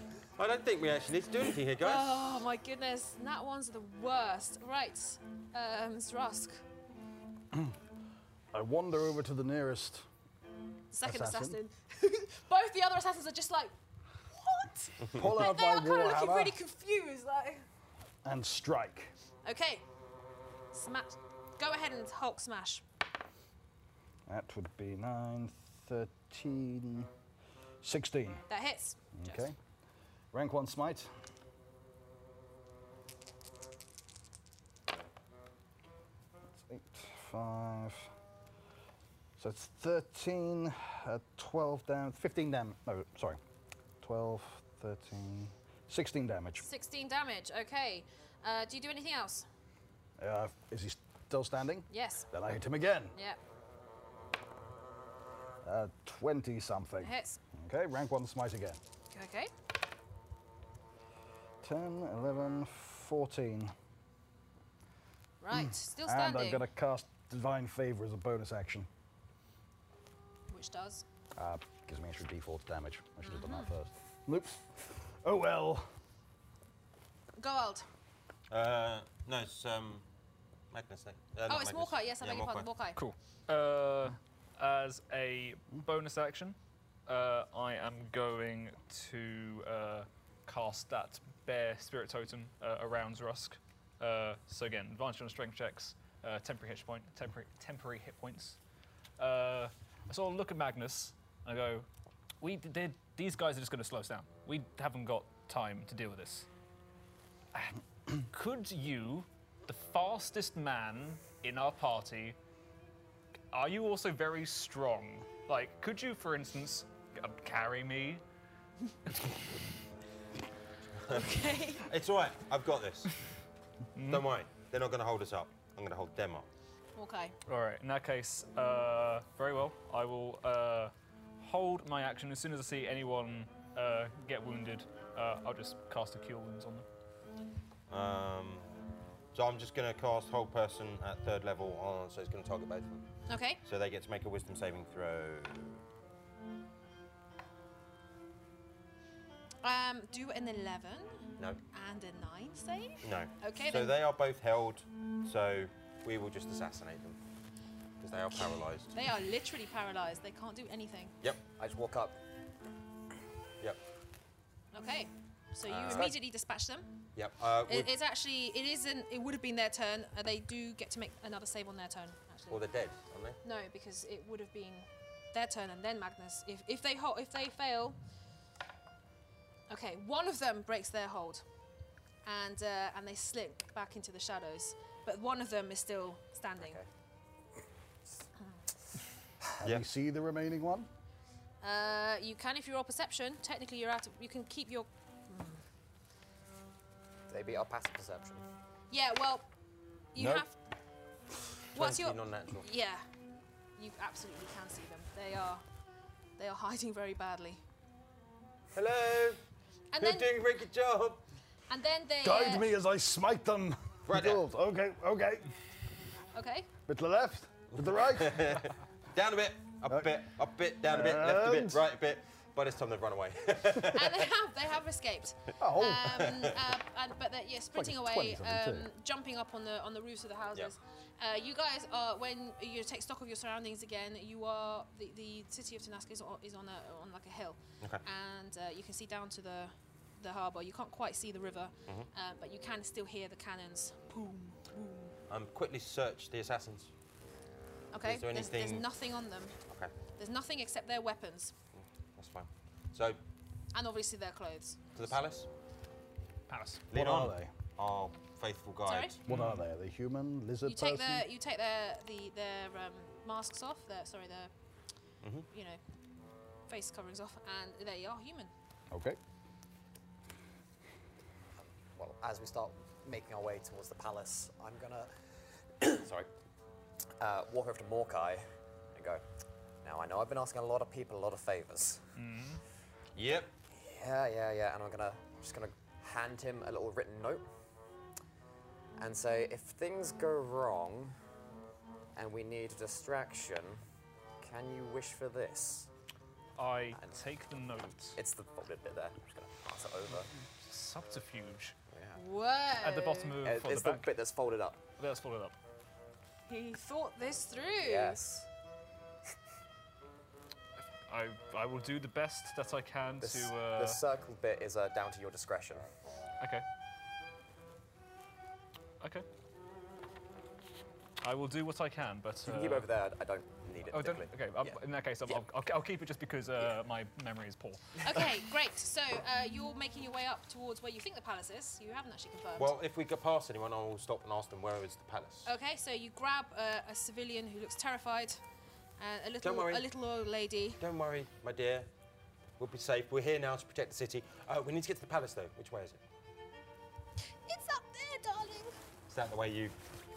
I don't think we actually need to do anything here, guys. Oh my goodness, that one's the worst. Right, um, Zrask, I wander over to the nearest. second assassin. Assassin. Both the other assassins are just like, what? Pull out they my are kind of looking warhammer really confused. Like, and strike. okay, smash. Go ahead and Hulk smash. That would be 9, 13, 16. That hits. Just- Okay. Rank 1 smite. That's 8, 5. So it's 13, uh, 12 down, 15 damage. No, sorry. 12, 13, 16 damage. 16 damage. Okay. Uh, do you do anything else? Uh, is he still standing? Yes. Then I hit him again. Yep. Uh, 20 something. It hits. Okay, rank 1 smite again. Okay. 10, 11, 14. Right. Still Hmm. And standing. I'm going to cast Divine Favor as a bonus action. Which does. Uh, gives me extra d4 to damage. I should have done Mm-hmm. that first. Nope. Oh well. Gold. Uh, no, it's um, Magnus. eh? Uh, Oh, not it's Magnus. Morkai. Yes, I Yeah, beg your pardon. Morkai. Morkai. Cool. Uh, as a bonus action, uh, I am going to uh, cast that bear spirit totem uh, around Rusk. Uh, so again, advantage on strength checks, uh, temporary hit point, temporary temporary hit points. Uh, I sort of look at Magnus and I go, "We d- did. These guys are just going to slow us down. We haven't got time to deal with this. Could you, the fastest man in our party, are you also very strong? Like, could you, for instance, uh, carry me? Okay. It's all right. I've got this. Don't worry. They're not going to hold us up. I'm going to hold them up. Morkai. All right. In that case, uh, very well. I will uh, hold my action as soon as I see anyone uh, get wounded. Uh, I'll just cast a cure wounds on them. Um, so I'm just going to cast whole person at third level. On, so it's going to target both of them. Okay. So they get to make a wisdom saving throw. Um, do an 11 No, and a 9 save. no. Okay, So then. they are both held. So we will just assassinate them because they are paralysed. They are literally paralyzed. They can't do anything. Yep. I just walk up. Yep. Okay. So you Uh, immediately dispatch them. Yep. Uh, It, would- it's actually, it isn't, it would have been their turn. Uh, they do get to make another save on their turn, actually. Well, they're dead, aren't they? No, because it would have been their turn and then Magnus. If if they hold, if they fail, okay, one of them breaks their hold, and uh, and they slink back into the shadows. But one of them is still standing. Can Yeah. we see the remaining one? Uh, you can if you roll perception. Technically, you're out. Of, you can keep your They beat our passive perception. yeah. Well, you Nope. have. What's your 20 non-natural? yeah? You absolutely can see them. They are they are hiding very badly. Hello. And You're then doing a very good job. and then they Guide uh, me as I smite them. Right there. Gold. Okay, okay. Okay. Bit to the left, bit to the right. Down a bit, up a bit, up a bit, down a bit, left a bit, And- right a bit. By this time they've run away. and they have they have escaped. Oh. Um, uh, and, but they're, yeah, sprinting Like a away, 20 um, something too. jumping up on the on the roofs of the houses. Uh, you guys are when you take stock of your surroundings again. You are the, the city of Tanaska is on, is on a on like a hill, Okay. and uh, you can see down to the the harbour. You can't quite see the river, Mm-hmm. uh, but you can still hear the cannons. Boom, boom. um, quickly search the assassins. Okay, Is there there's, there's anything- nothing on them. Okay, There's nothing except their weapons that's fine. So and obviously their clothes. to the palace. Palace. what Lead are on. they? Our faithful guide. Sorry? What are they? Are they human, lizard you take person? their you take their the their um, masks off. Their sorry their Mm-hmm. you know face coverings off, and they are human. Okay. Well, as we start making our way towards the palace, I'm gonna, sorry, uh, walk over to Morkai and go. Now I know I've been asking a lot of people a lot of favors. Yep. Yeah, yeah, yeah. And I'm gonna just gonna hand him a little written note and say, if things go wrong and we need a distraction, can you wish for this? I take the note. It's the folded bit there. I'm just gonna pass it over. Subterfuge. Whoa. At the bottom of or Uh, it's the the, back. bit that's folded up. Let's fold it up. He thought this through. Yes. I, I will do the best that I can The, s- to. Uh, the circle bit is uh, down to your discretion. Okay. Okay. I will do what I can, but. You uh, can keep over there. I don't need it. Oh, don't, particularly. okay. I'll- Yeah. In that case, I'll, Yeah. I'll, I'll, I'll keep it just because uh, my memory is poor. Okay, great. So uh, you're making your way up towards where you think the palace is. You haven't actually confirmed. Well, if we go past anyone, I will stop and ask them where is the palace. okay, so you grab uh, a civilian who looks terrified, uh, a little worry. a little old lady. Don't worry, my dear. We'll be safe. We're here now to protect the city. Uh, we need to get to the palace, though. Which way is it? It's up there, darling. Is that the way you